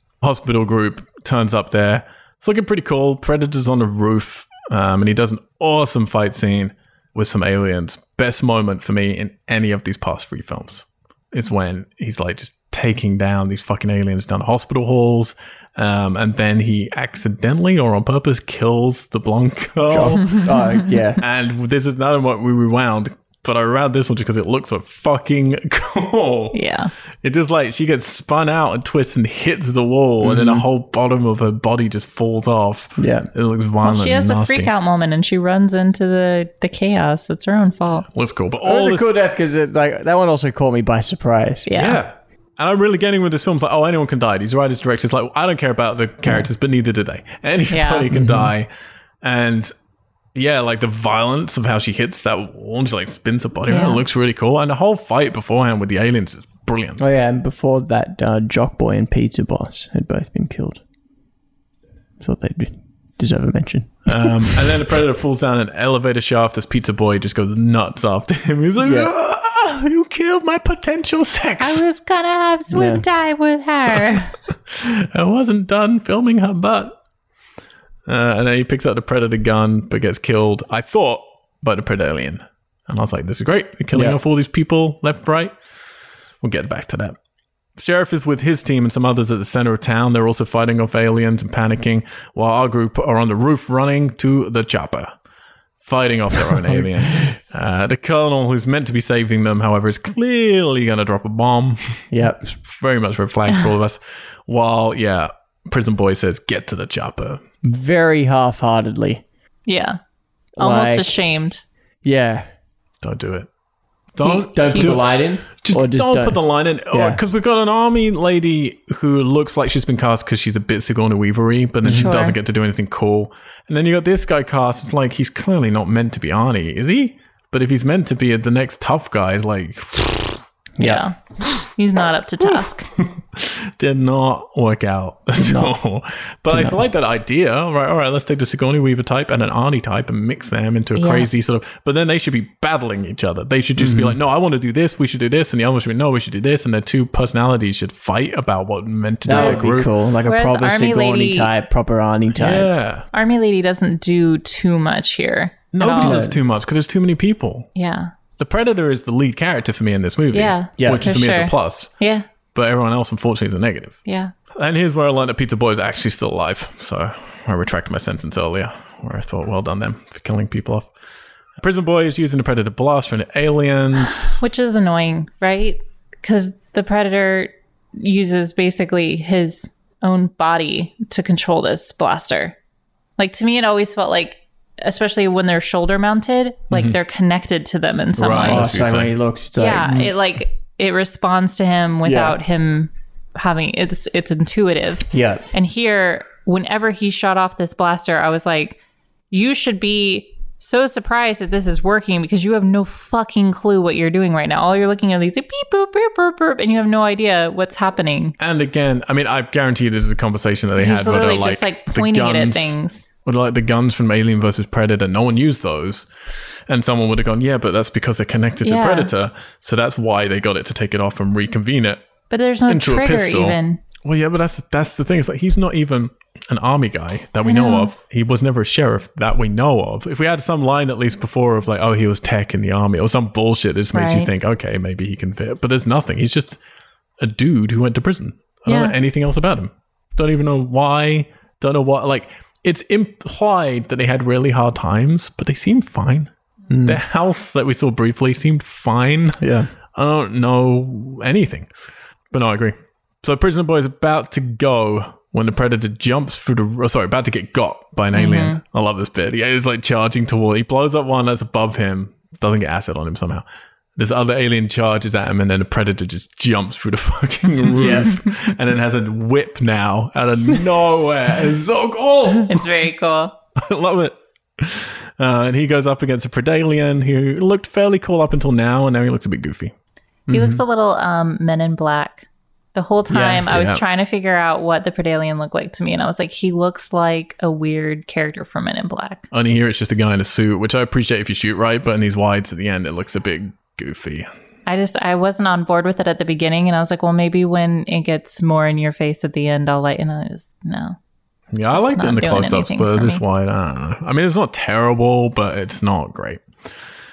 hospital group turns up there. It's looking pretty cool. Predator's on the roof, um, and he does an awesome fight scene with some aliens. Best moment for me in any of these past three films is when he's like just taking down these fucking aliens down the hospital halls. Um, and then he accidentally or on purpose kills the blonde girl. oh, yeah. And this is another one we rewound, but I rewound this one just because it looks so fucking cool. Yeah. It just like she gets spun out and twists and hits the wall, and Mm-hmm. then the whole bottom of her body just falls off. Yeah. it looks violent. She has and a nasty. freak out moment and she runs into the the chaos. It's her own fault. Looks cool, Oh, but It all was a this, cool death because like that one also caught me by surprise. Yeah. yeah. And I'm really getting with this film. It's like, oh, anyone can die. These writers, directors, like, I don't care about the characters, but neither do they. Anybody Yeah. Mm-hmm. can die, and yeah, like the violence of how she hits that wall, and she like spins her body around. Yeah. It looks really cool, and the whole fight beforehand with the aliens is brilliant. Oh yeah, and before that, uh, Jock Boy and Pizza Boss had both been killed. Thought they'd be- deserve a mention. Um, and then the predator falls down an elevator shaft. This pizza boy just goes nuts after him. He's like, Yeah. "Ah, "You killed my potential sex. I was gonna have swim Yeah. dive with her. I wasn't done filming her butt." Uh, and then he picks up the predator gun, but gets killed. I thought by the predator alien, and I was like, "This is great. They're killing Yeah. off all these people left, right." We'll get back to that. Sheriff is with his team and some others at the center of town. They're also fighting off aliens and panicking, while our group are on the roof running to the chopper. fighting off their own aliens. Uh, the colonel, who's meant to be saving them, however, is clearly going to drop a bomb. Yep. Very much red flag for all of us. While, yeah, prison boy says, "Get to the chopper." Very half heartedly. Yeah. Almost Like- ashamed. Yeah. Don't do it. Don't Don't put do the it. light in. Just or just don't, don't. put the line in. Because Yeah. we've got an army lady who looks like she's been cast because she's a bit Sigourney Weavery, but then she Sure. doesn't get to do anything cool. And then you got this guy cast. It's like he's clearly not meant to be Arnie, is he? But if he's meant to be the next tough guy, it's like Yeah. He's not up to task. did not work out at all. But I like that idea. All right, all right, let's take the Sigourney Weaver type and an Arnie type and mix them into a Yeah. crazy sort of. But then they should be battling each other. They should just Mm-hmm. be like, no, I want to do this. We should do this. And the other one should be, no, we should do this. And their two personalities should fight about what meant to That do would the group. be cool. Like a Whereas proper Army Sigourney Lady- type, proper Arnie type. Yeah. Army lady doesn't do too much here. at Nobody all. does too much because there's too many people. Yeah. The Predator is the lead character for me in this movie. Yeah. Yeah. Which for, For me is a sure. plus. Yeah. But everyone else, unfortunately, is a negative. Yeah. And here's where I learned that Pizza Boy is actually still alive. So I retract my sentence earlier, where I thought, well done them for killing people off. Prison Boy is using the Predator Blast for the aliens. Which is annoying, right? Because the predator uses basically his own body to control this blaster. Like to me, it always felt like, especially when they're shoulder mounted, like they're connected to them in some Mm-hmm. Right. way. Oh, That's what so you're when saying. he looks, it's yeah, like, mm, it like it responds to him without him having it's it's intuitive. yeah. And here, whenever he shot off this blaster, I was like, you should be so surprised that this is working because you have no fucking clue what you're doing right now. All you're looking at these beep boop beep boop boop, and you have no idea what's happening. And again, I mean, I guarantee you this is a conversation that they He's had where they're literally like, just like the pointing it at guns- things. Where they're like the guns from Alien versus Predator, no one used those. And someone would have gone, yeah, but that's because they're connected to Yeah. Predator. So that's why they got it to take it off and reconvene it. But there's no into a trigger pistol. even. Well, yeah, but that's that's the thing. It's like he's not even an army guy that we know. of. He was never a sheriff that we know of. If we had some line at least before of like, oh, he was tech in the army or some bullshit, it just makes you Right. think, okay, maybe he can fit. But there's nothing. He's just a dude who went to prison. I don't Yeah. know anything else about him. Don't even know why. Don't know what. Like, it's implied that they had really hard times, but they seemed fine. The house that we saw briefly seemed fine. Yeah. I don't know anything. But no, I agree. So Prisoner Boy is about to go when the predator jumps through the oh, sorry, about to get got by an alien. I love this bit. He is like charging toward he blows up one that's above him, doesn't get acid on him somehow. This other alien charges at him and then the predator just jumps through the fucking roof and then has a whip now out of nowhere. It's so cool. It's very cool. I love it. Uh, and he goes up against a Predalien who looked fairly cool up until now, and now he looks a bit goofy. He looks a little um, Men in Black. The whole time I was Mm-hmm. yeah. trying to figure out what the Predalien looked like to me, and I was like, he looks like a weird character from Men in Black. Only here it's just a guy in a suit, which I appreciate if you shoot right, but in these wides at the end, it looks a bit goofy. I just I wasn't on board with it at the beginning, and I was like, well, maybe when it gets more in your face at the end, I'll lighten. I just no. Yeah, I liked it not in the doing close ups, anything but for this me. wide, I don't know. I mean, it's not terrible, but it's not great.